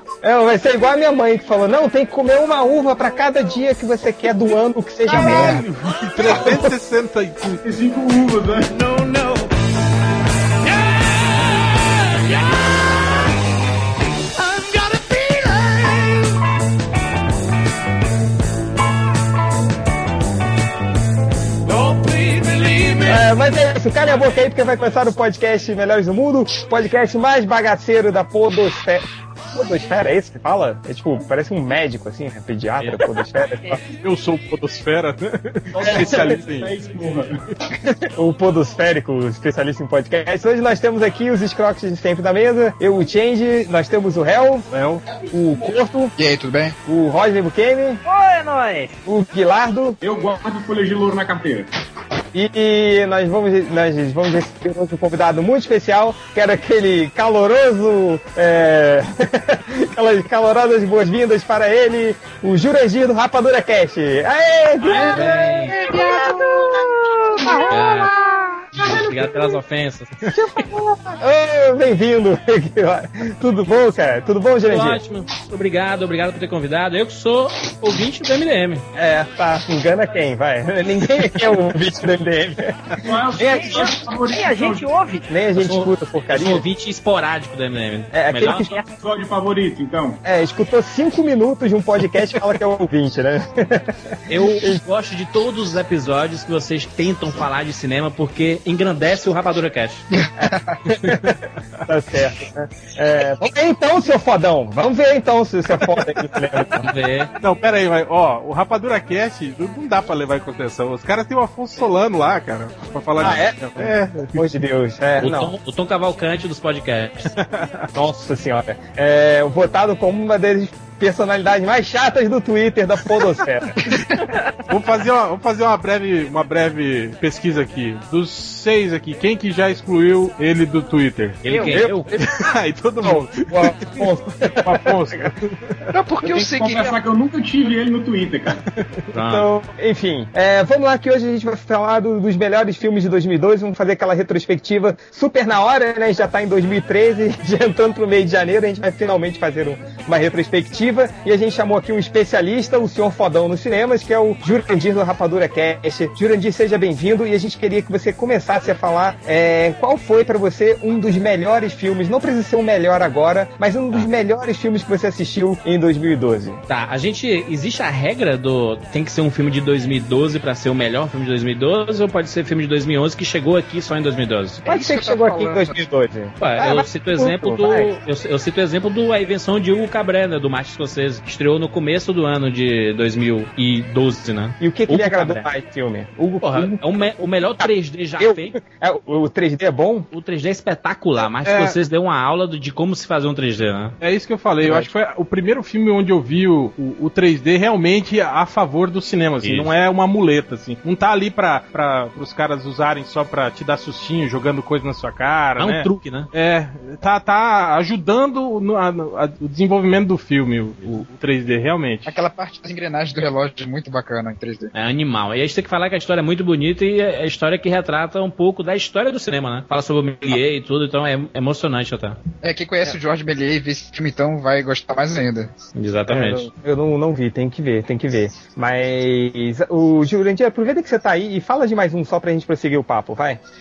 É, vai ser igual a minha mãe que falou: não, tem que comer uma uva pra cada dia que você quer do ano que seja merda. 365. E cinco uvas, né? É, mas é isso, calem a boca aí porque vai começar o podcast Melhores do Mundo, podcast mais bagaceiro da podosfera. Podosfera, é isso que fala? É tipo, parece um médico assim, né? pediatra, podosfera. Eu sou o Podosfera, né? Especialista em. É o podosférico, especialista em podcast. Hoje nós temos aqui os escroques de sempre da mesa, eu, o Change, nós temos o Hel, Léo. o Corto, E aí, tudo bem? o Roger Bukemi, Oi, nós. o Guilardo, Eu guardo folha de louro na carteira. E nós vamos, nós vamos receber hoje um convidado muito especial, que era aquele caloroso, é, aquelas calorosas boas-vindas para ele, o Jurandir do Rapadura Cast. Aê, viado! Obrigado. Obrigado pelas ofensas. Bem-vindo! Tudo bom, cara? Tudo bom, Tudo Jurandir? ótimo. Obrigado, obrigado por ter convidado. Eu que sou ouvinte do MDM. É, tá, engana quem, vai. Ninguém aqui é o vídeo do MDM. É seu episódio favorito? Nem a gente ouve. Nem a gente sou- escuta Eu sou porcaria. ouvinte esporádico do MDM. É, aquele Melhor? que Seu episódio favorito, então. é, escutou cinco minutos de um podcast e fala que é ouvinte, né? Eu gosto de todos os episódios que vocês tentam falar de cinema porque engrandece o Rapadura Cast. Tá certo, né? É, vamos ver então, seu fodão. Vamos ver então se você é foda aqui. Vamos ver. Não, pera aí, mas, ó, o Rapadura Cast não, dá pra levar em consideração. Os caras têm o Afonso Solano lá, cara, pra falar Ah, de é? É, Pelo amor de Deus. É, O não. Tom, o Tom Cavalcante dos podcasts. Nossa senhora. É, votado como uma das personalidades mais chatas do Twitter da Podosfera. Vamos fazer, uma, vamos fazer uma, breve, uma breve pesquisa aqui. Dos seis aqui, quem que já excluiu ele do Twitter? Ele Eu, quem? eu? Aí todo mundo. O Afonso. O Afonso. Não, porque eu Tem que segui. confessar que eu nunca tive ele no Twitter, cara. Pronto. Então, enfim, é, vamos lá que hoje a gente vai falar do- dos melhores filmes de 2012, vamos fazer aquela retrospectiva super na hora, né? Já tá em 2013, já entrando pro meio de janeiro, a gente vai finalmente fazer um- uma retrospectiva e a gente chamou aqui um especialista, o senhor fodão nos cinemas, que é o Jurandir do Rapadura Cast. Jurandir, seja bem-vindo e a gente queria que você começasse a falar é, qual foi pra você um dos melhores filmes, não precisa ser o melhor agora, mas um dos melhores filmes que você assistiu em 2012. Tá, a gente. Existe a regra do. Tem que ser um filme de 2012 pra ser o melhor filme de 2012 ou pode ser filme de 2011 que chegou aqui só em 2012? Pode isso ser que que chegou aqui em falando. 2012. Ué, Ah, eu cito o exemplo do. Eu, eu cito o exemplo do A Invenção de Hugo Cabrera, do Martin Scorsese, que estreou no começo do ano de 2012, né? E o que, que Hugo lhe agradou Cabret. mais filme? Hugo, Porra, Hugo- é o, me- o melhor 3D já eu- feito. é, o, o 3D é bom? O 3D é espetacular. Martin É. Scorsese deu uma aula do- de como se fazer um 3D, né? É isso que eu falei. Eu acho que foi o primeiro filme onde eu vi o, o, o 3D realmente a favor do cinema, assim. Isso. Não é uma muleta, assim. Não tá ali pra, pra, pros caras usarem só pra te dar sustinho, jogando coisa na sua cara, É um né? truque, né? É, tá, tá ajudando no, a- no- a- o desenvolvimento do filme, o, o 3D, realmente. Aquela parte das engrenagens do relógio é muito bacana em 3D. É animal. E a gente tem que falar que a história é muito bonita e é a história que retrata um pouco da história do cinema, né? Fala sobre o Méliès e tudo, então é emocionante até. É, quem conhece o George Méliès e vê esse filme então vai gostar mais ainda. Exatamente. É, eu não, não vi, tem que ver, tem que ver. Mas, o Jurandir, aproveita que você tá aí e fala de mais um só pra gente prosseguir o papo, vai.